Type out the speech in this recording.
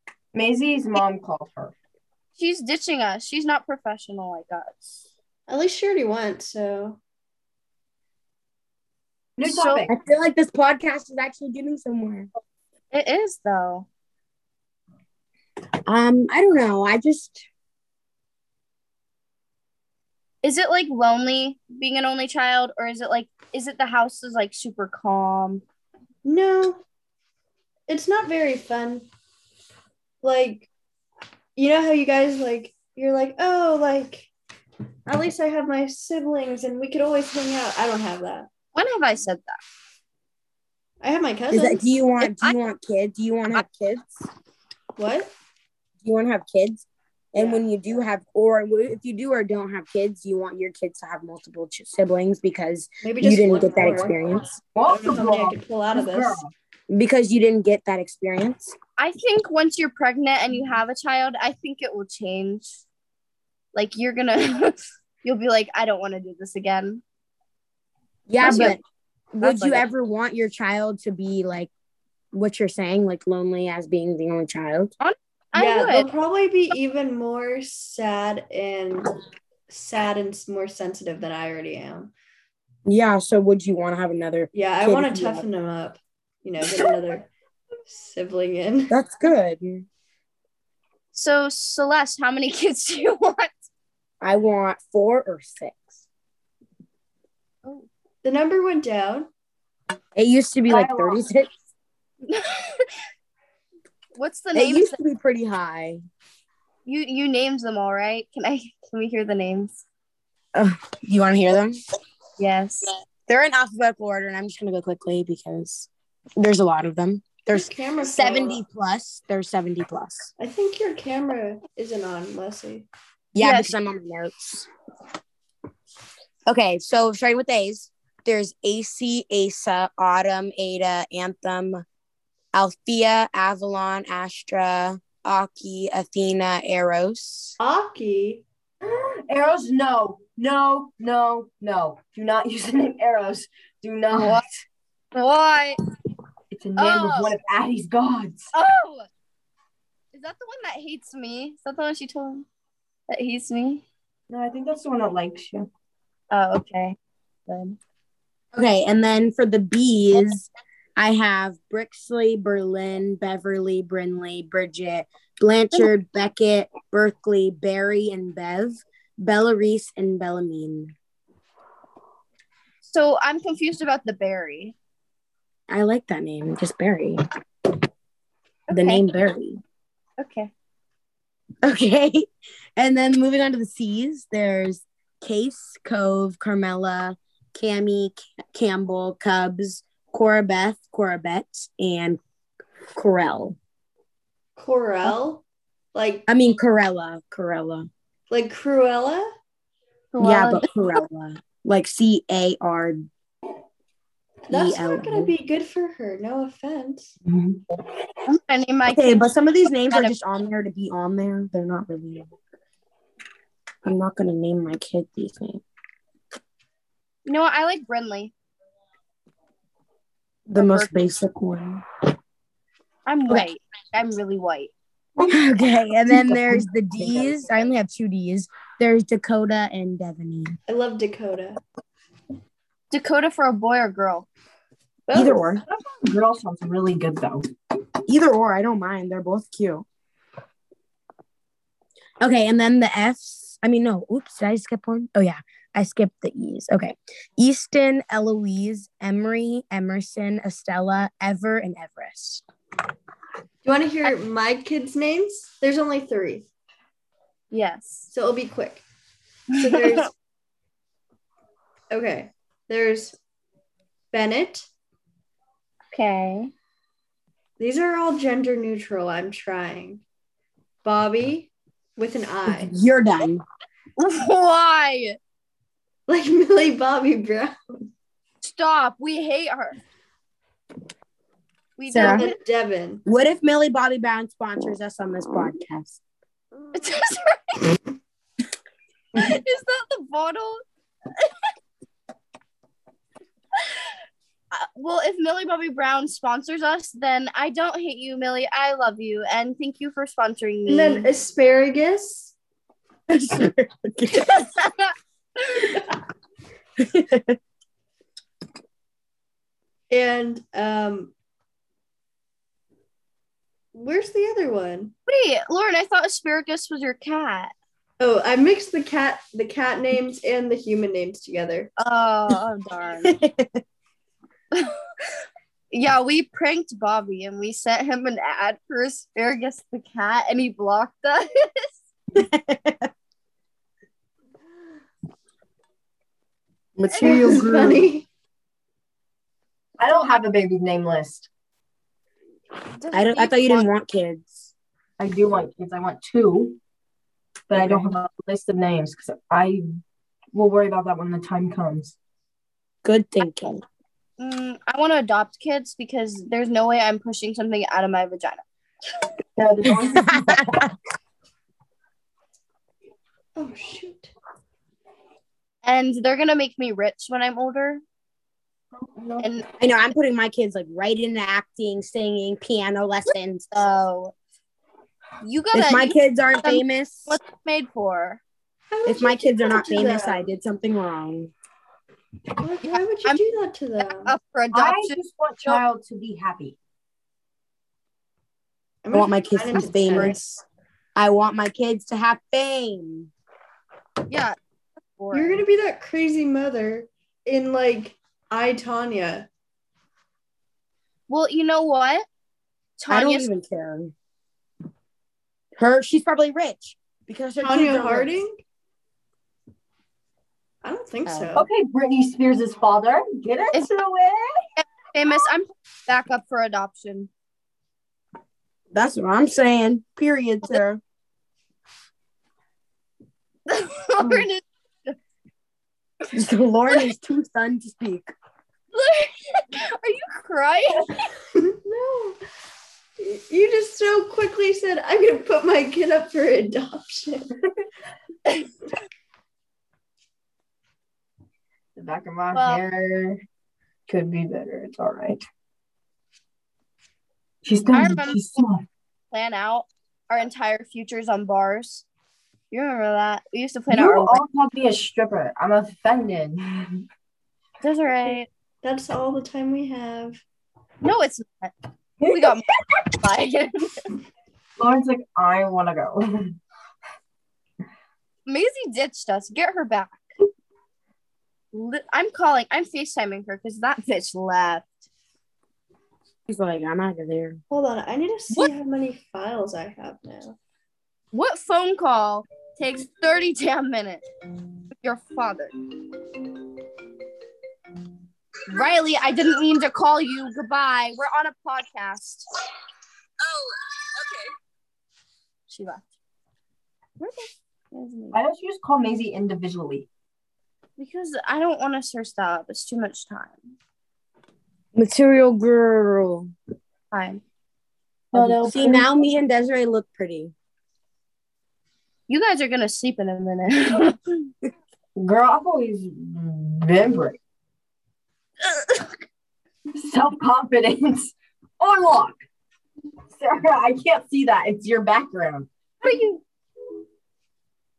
Maisie's mom called her. she's ditching us? She's not professional like us. At least she already went. So New So- topic. I feel like this podcast is actually getting somewhere. It is though. Um, I don't know. I just Is it like lonely being an only child, or is it like is it the house is like super calm? no, it's not very fun. Like, you know how you guys like you're like oh like at least I have my siblings and we could always hang out. I don't have that. When have I said that? I have my cousins. is that, do you want do I- you want kids? Do you want to have kids? Do what? you want to have kids? And Yeah. when you do have, or if you do or don't have kids, you want your kids to have multiple ch- siblings because Maybe you just didn't one get that more. experience. I don't know how many I Multiple. could pull out of this. Girl. Because you didn't get that experience. I think once you're pregnant and you have a child, I think it will change. Like you're gonna, you'll be like, I don't want to do this again. Yeah, That's but would that's you like a- ever want your child to be like what you're saying, like lonely as being the only child? I yeah, would. they'll probably be even more sad and sad and s- more sensitive than I already am. Yeah. So would you want to have another? Yeah, I Kid, want to yeah. toughen them up. You know, get another sibling in. That's good. So Celeste, how many kids do you want? I want four or six. The number went down. It used to be like I want- 36. What's the It names? used to be pretty high. You you named them all right. Can I? Can we hear the names? You want to hear them? Yes. They're in alphabetical order, and I'm just going to go quickly because there's a lot of them. There's There's camera fell. 70 plus. There's 70 plus. I think your camera isn't on, Leslie. Yeah, Yes. because I'm on my notes. Okay, so starting with A's, there's AC, Asa, Autumn, Ada, Anthem, Althea, Avalon, Astra, Aki, Athena, Eros. Aki. Arrows, no, no, no, no. Do not use the name arrows. Do Oh. not. What? Why? It's a name of Oh. one of Addie's gods. Oh, is that the one that hates me? Is that the one she told me that hates me? No, I think that's the one that likes you. Oh, okay. Good. Okay, and then for the B's, I have Brixley, Berlin, Beverly, Brinley, Bridget, Blanchard, Beckett, Berkeley, Barry, and Bev, Bellarice, and Bellamine. So I'm confused about the berry. I like that name, just Barry. Okay. The name Barry. Okay. Okay. And then moving on to the C's, there's Case, Cove, Carmela, Cammy, C- Campbell, Cubs, Cora Beth, Cora Bet, and Corell. Oh. Corel. Like I mean, Corella, Corella. like Cruella? yeah, Cruella- but Corella. Like C A R. That's Yeah. not gonna be good for her. No offense. Mm-hmm. I'm gonna name my Okay, but some of these names are Gotta- just on there to be on there. They're not really. I'm not going to name my kid these names. You know what? I like Brinley. The most basic one. Okay. I'm white. I'm really white. Okay, and then there's the D's. I only have two D's. There's Dakota and Devaney. I love Dakota. Dakota for a boy or girl? Either or. Girl sounds really good though. Either or, I don't mind. They're both cute. Okay, and then the F's. I mean, no. Oops, did I skip one? Oh yeah, I skipped the E's. Okay, Easton, Eloise, Emery, Emerson, Estella, Ever, and Everest. you want to hear my kids' names? There's only three, Yes. so it'll be quick. So there's okay. There's Bennett. Okay. These are all gender neutral. I'm trying. Bobby with an I, You're done. Why? like Millie Bobby Brown. Stop. We hate her. We Sarah? don't. And Devin. What if Millie Bobby Brown sponsors us on this podcast? It's just- Is that the bottle? Uh, well, if Millie Bobby Brown sponsors us, then I don't hate you, Millie. I love you, and thank you for sponsoring me. And then asparagus. And um where's the other one? Wait, Lauren, I thought asparagus was your cat. Oh, I mixed the cat the cat names and the human names together. Oh, oh darn. Yeah, we pranked Bobby and we sent him an ad for asparagus the cat, and he blocked us. This Material is funny. I don't have a baby name list. I don't. I thought you didn't want kids. I do want kids. I want two, but I don't have a list of names because I will worry about that when the time comes. Good thinking. Mm, I want to adopt kids because there's no way I'm pushing something out of my vagina. Yeah, there's always- Oh shoot. And they're going to make me rich when I'm older. no. And I know. I'm putting my kids like right into acting, singing, piano lessons. so you got if my to kids aren't some- famous, what's it made for. How would if you my do kids are that not to famous, them? I did something wrong. Why, why would you I'm- do that to them? Up uh, for I adoption. just want child to be happy. I want my gonna kids find to him be some famous. I want my kids to have fame. yeah. tennis. You're gonna be that crazy mother in like I Tanya. well, you know what? I don't Tanya's even care. Her, she's probably rich because her kids Tanya are rich. Harding? I don't think Oh. so. Okay, Britney Spears' father. Get It's- into it. famous. I'm back up for adoption. That's what I'm saying. Period, Sarah. Lauren is- So Lauren is too stunned to speak. Lauren, Are you crying? no. You just so quickly said, I'm going to put my kid up for adoption. The back of my Well- hair could be better. It's all right. She's I done. remember- She's soft. Plan out our entire futures on bars. You remember that? We used to plan You out our. all called me a stripper. I'm offended. That's all right. That's all the time we have. No, it's not. We got like Lauren's like, I want to go. Maisie ditched us. Get her back. Li- I'm calling. I'm FaceTiming her because that bitch left. She's like, I'm out of there. Hold on. I need to see What? how many files I have now. What phone call takes 30 damn minutes with your father? Riley, I didn't mean to call you. Goodbye. We're on a podcast. She left. Where the- where's Maisie? Why don't you just call Maisie individually? Because I don't want to search that up. It's too much time. Material girl. Fine. No, no. uh, uh, See, now me and Desiree look pretty. You guys are going to sleep in a minute. Girl, I've always been brave. Self confidence on lock. Sarah, I can't see that. It's your background. What are you?